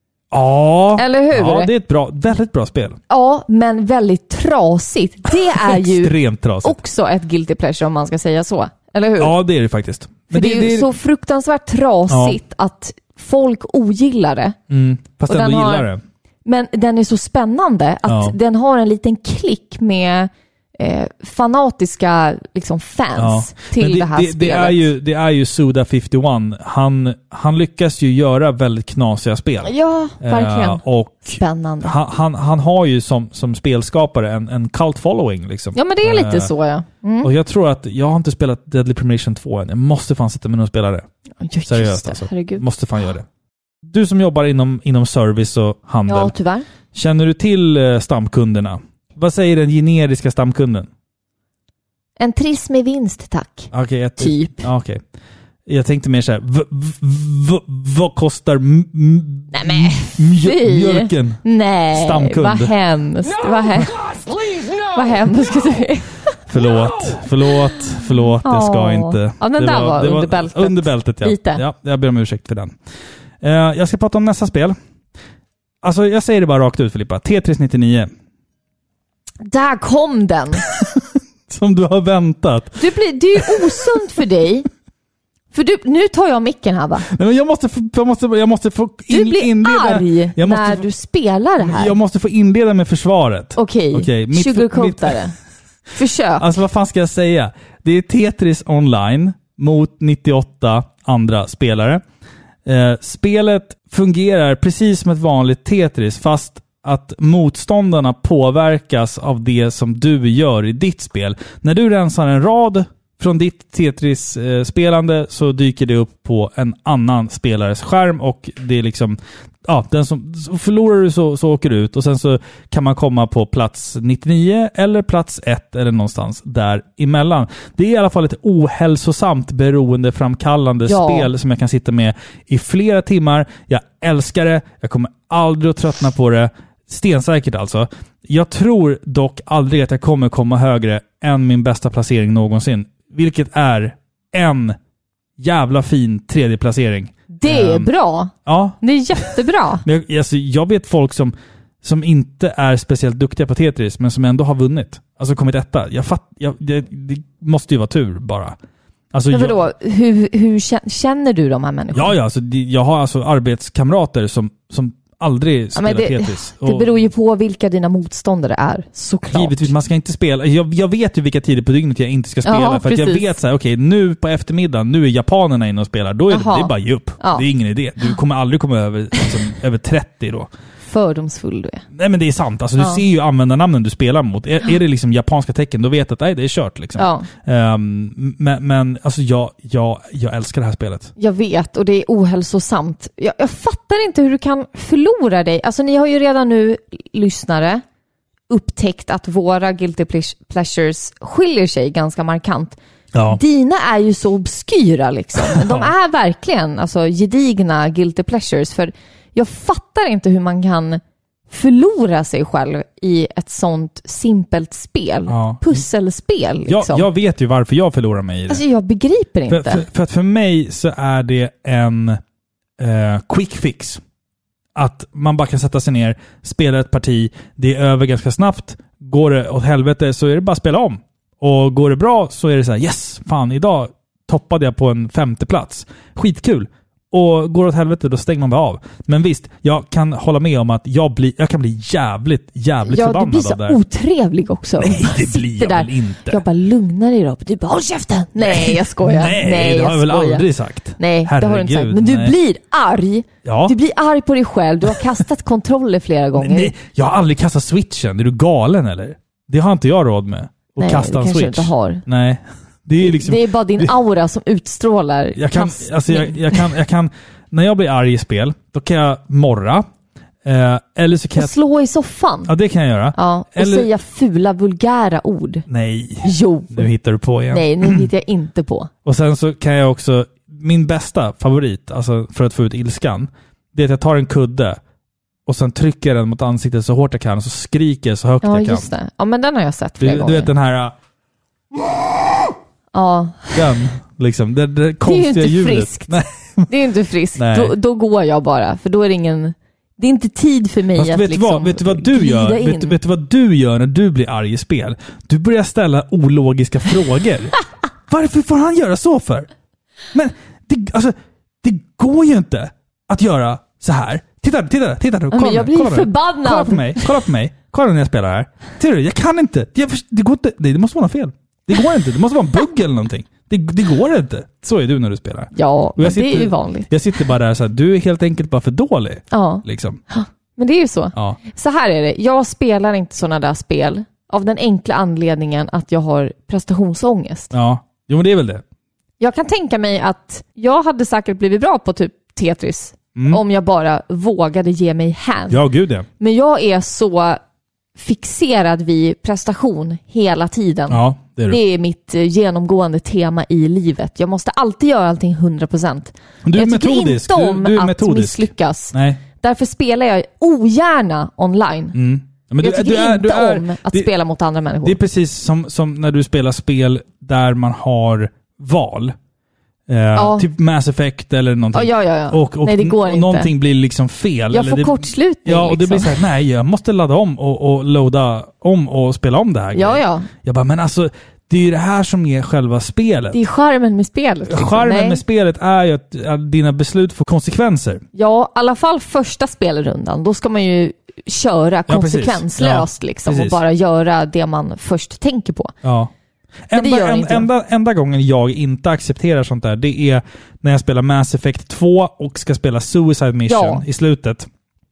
Ja, Eller hur? Ja, det är ett bra, väldigt bra spel. Ja, men väldigt trasigt. Det är ju Extremt trasigt. också ett guilty pleasure om man ska säga så. Eller hur? Ja, det är det faktiskt. För det, är ju så fruktansvärt trasigt att folk ogillar det. mm, fast och ändå den har- gillar det. Men den är så spännande att Ja. den har en liten klick med eh, fanatiska liksom, fans till Men det, här det, spelet. det är ju, det är ju Suda 51. Han, han lyckas ju göra väldigt knasiga spel. Ja, verkligen. Eh, och Spännande. han, han, han har ju som, som spelskapare en, en cult following. Liksom. Ja, men det är lite Eh, så ja. Och jag tror att, jag har inte spelat Deadly Premonition 2 än. Jag måste fan sätta mig ner och spela det. Ja, Just Seriöst det, alltså. herregud. Måste fan göra det. Du som jobbar inom, inom service och handel, Ja, tyvärr. känner du till eh, stamkunderna? Vad säger den generiska stamkunden? En triss med vinst tack. Okej, jag- Typ. Ja, Okej. Jag tänkte mer såhär, v- v- v- vad kostar m- m- Nej, men mjö- fy. mjölken? Nej, Stamkund. vad hemskt. No, Vad, he- God, please, no. vad hemskt. Förlåt, förlåt, förlåt, jag ska Åh. inte. Ja, den där var under bältet. Under bältet, ja. Lite. ja. Jag ber om ursäkt för den. Eh, jag ska prata om nästa spel. Alltså, jag säger det bara rakt ut Filippa. Tetris 99. Där kom den. Som du har väntat. Du blir, det är ju osunt för dig. För du, nu tar jag micken här va? Nej, men jag måste få, jag måste, jag måste få in, Du blir inleda, arg jag måste, när få- du spelar det här. Jag måste få inleda med försvaret. Okej, Okej, mitt- sugarcoatare. Försök. Alltså vad fan ska jag säga? Det är Tetris online mot 98 andra spelare. Eh, spelet fungerar precis som ett vanligt Tetris fast att motståndarna påverkas av det som du gör i ditt spel. När du rensar en rad Från ditt Tetris-spelande eh, så dyker det upp på en annan spelares skärm och det är liksom... Ja, den som, så förlorar du så, så åker du ut och sen så kan man komma på plats 99 eller plats 1 eller någonstans däremellan. Det är i alla fall ett ohälsosamt beroendeframkallande Ja. spel som jag kan sitta med i flera timmar. Jag älskar det. Jag kommer aldrig att tröttna på det. Stensäkert alltså. Jag tror dock aldrig att jag kommer komma högre än min bästa placering någonsin. Vilket är en jävla fin tredje placering. Det är Ehm. bra. Ja, Det är jättebra. men jag, alltså, jag vet folk som, som inte är speciellt duktiga på Tetris, men som ändå har vunnit. Alltså kommit etta. Jag fatt, jag, det, det måste ju vara tur bara. Alltså, Men jag- vadå, hur, hur kä- känner du de här människorna? Ja, ja. Alltså, det- jag har alltså arbetskamrater som, som aldrig spelar men det- Tetris. Det beror ju på vilka dina motståndare är, såklart. Givetvis, man ska inte spela. Jag, jag vet ju vilka tider på dygnet jag inte ska spela. Ja, för att jag precis. vet så här, okej nu på eftermiddagen, nu är japanerna inne och spelar. Då är det, Jaha. det är bara ge upp. Ja. Det är ingen idé. Du kommer aldrig komma över, liksom, över 30 då. Fördomsfull du är. Nej men det är sant. Alltså, du Ja. ser ju användarnamnen du spelar mot. Är, är det liksom japanska tecken, då vet du att nej, det är kört. Liksom. Ja, Ehm, men men alltså, jag, jag, jag älskar det här spelet. jag vet och det är ohälsosamt. Jag, jag fattar inte hur du kan förlora dig. Alltså ni har ju redan nu, lyssnare, upptäckt att våra guilty pleas- pleasures skiljer sig ganska markant. Ja. Dina är ju så obskyra liksom. De är verkligen alltså, gedigna guilty pleasures. För jag fattar inte hur man kan förlora sig själv i ett sånt simpelt spel. Ja. Pusselspel Jag, liksom. jag vet ju varför jag förlorar mig i det. Alltså jag begriper För, inte. för, för att för mig så är det en eh, quick fix. Att man bara kan sätta sig ner, spela ett parti, det är över ganska snabbt. Går det åt helvete så är det bara att spela om. Och går det bra så är det så här yes, fan idag toppade jag på en femte plats. Skitkul. Och går det åt helvete då stänger man bara av. Men visst, jag kan hålla med om att jag, blir, jag kan bli jävligt, jävligt ja, du förbannad blir av det så här. otrevlig också. Nej, det Sitter blir jag där. väl inte. Jag bara lugnar dig Robert. Du bara håll käften! Nej, jag skojar. Nej, det jag har jag väl skojar. aldrig sagt. Nej, det har du inte sagt. Herregud, Men du nej. blir arg. Ja. Du blir arg på dig själv. Du har kastat kontroller flera gånger. Nej, jag har aldrig kastat switchen. Är du galen eller? Det har inte jag råd med. Att Nej, kasta det en kanske switch. du inte har. Nej. Det är liksom... Det är bara din aura som utstrålar jag, kan, kastning. alltså jag, jag, kan, jag kan... När jag blir arg i spel, då kan jag morra. Eh, eller så kan Och jag... slå i soffan. Ja, det kan jag göra. Ja, och eller- säga fula vulgära ord. Nej, Jo. nu hittar du på igen. Nej, nu hittar jag inte på. Och sen så kan jag också... Min bästa favorit, alltså för att få ut ilskan, det är att jag tar en kudde och sen trycker jag den mot ansiktet så hårt jag kan och så skriker jag så högt Ja, jag kan. just det. Ja, men den har jag sett flera Du, du gånger. vet den här... eh, Ja, Den, liksom. Det, det det är ju konstiga inte ljudet. friskt. Nej. Det är inte friskt. Nej. Då, då går jag bara, för då är det ingen... Det är inte tid för mig Fast att vet, du liksom vad, vet du vad du glida gör? in. Vet, du- vet du vad du gör när du blir arg i spel? Du börjar ställa ologiska frågor. Varför får han göra så för? Men det, alltså, det går ju inte att göra så här. Titta, titta, titta nu. Kolla, men jag nu, blir kolla nu. förbannad. Kolla på mig. Kolla på mig. Kolla när jag spelar här. Ser du? Jag kan inte. Jag, först- det går inte. Nej, det måste vara något fel. Det går inte. Det måste vara en bugg eller någonting. Det, det går inte. Så är du när du spelar. Ja, Och men jag sitter- det är ju vanligt. Jag sitter bara där så här, du är helt enkelt bara för dålig. Ja, Liksom. men det är ju så. Ja. Så här är det, jag spelar inte sådana där spel av den enkla anledningen att jag har prestationsångest. ja. Jo men det är väl det. Jag kan tänka mig att jag hade säkert blivit bra på typ Tetris om jag bara vågade ge mig hän. Mm. Ja, gud ja. Men jag är så fixerad vid prestation hela tiden. Ja, det är du. Det är mitt eh, genomgående tema i livet. Jag måste alltid göra allting 100%. Men du är jag metodisk. tycker Du- inte om du är att metodisk. misslyckas. Nej. Därför spelar jag ogärna online. Mm. Ja, Men Jag tycker inte om att det, spela mot andra människor. Det är precis som, som när du spelar spel där man har val. Eh, Typ Mass Effect eller någonting. Ja, ja, ja. Och, och, Nej, det går och inte. någonting blir liksom Jag fel. eller får det, kortslutning, Ja, och det liksom. blir så här, nej, jag måste ladda om och, och loada om och spela om det här. Ja, grejen. ja. Jag bara, men alltså, det är ju det här som är själva spelet. Det är charmen med spelet. Liksom. Charmen Nej. med spelet är ju att, att dina beslut får konsekvenser. Ja, i alla fall första spelrundan. Då ska man ju köra Ja, precis. konsekvenslöst Ja, liksom, och precis. bara göra det man först tänker på. Ja. Men det Enda, gör en, inte jag. enda, enda gången jag inte accepterar sånt där, det är när jag spelar Mass Effect 2 och ska spela Suicide Mission Ja. i slutet.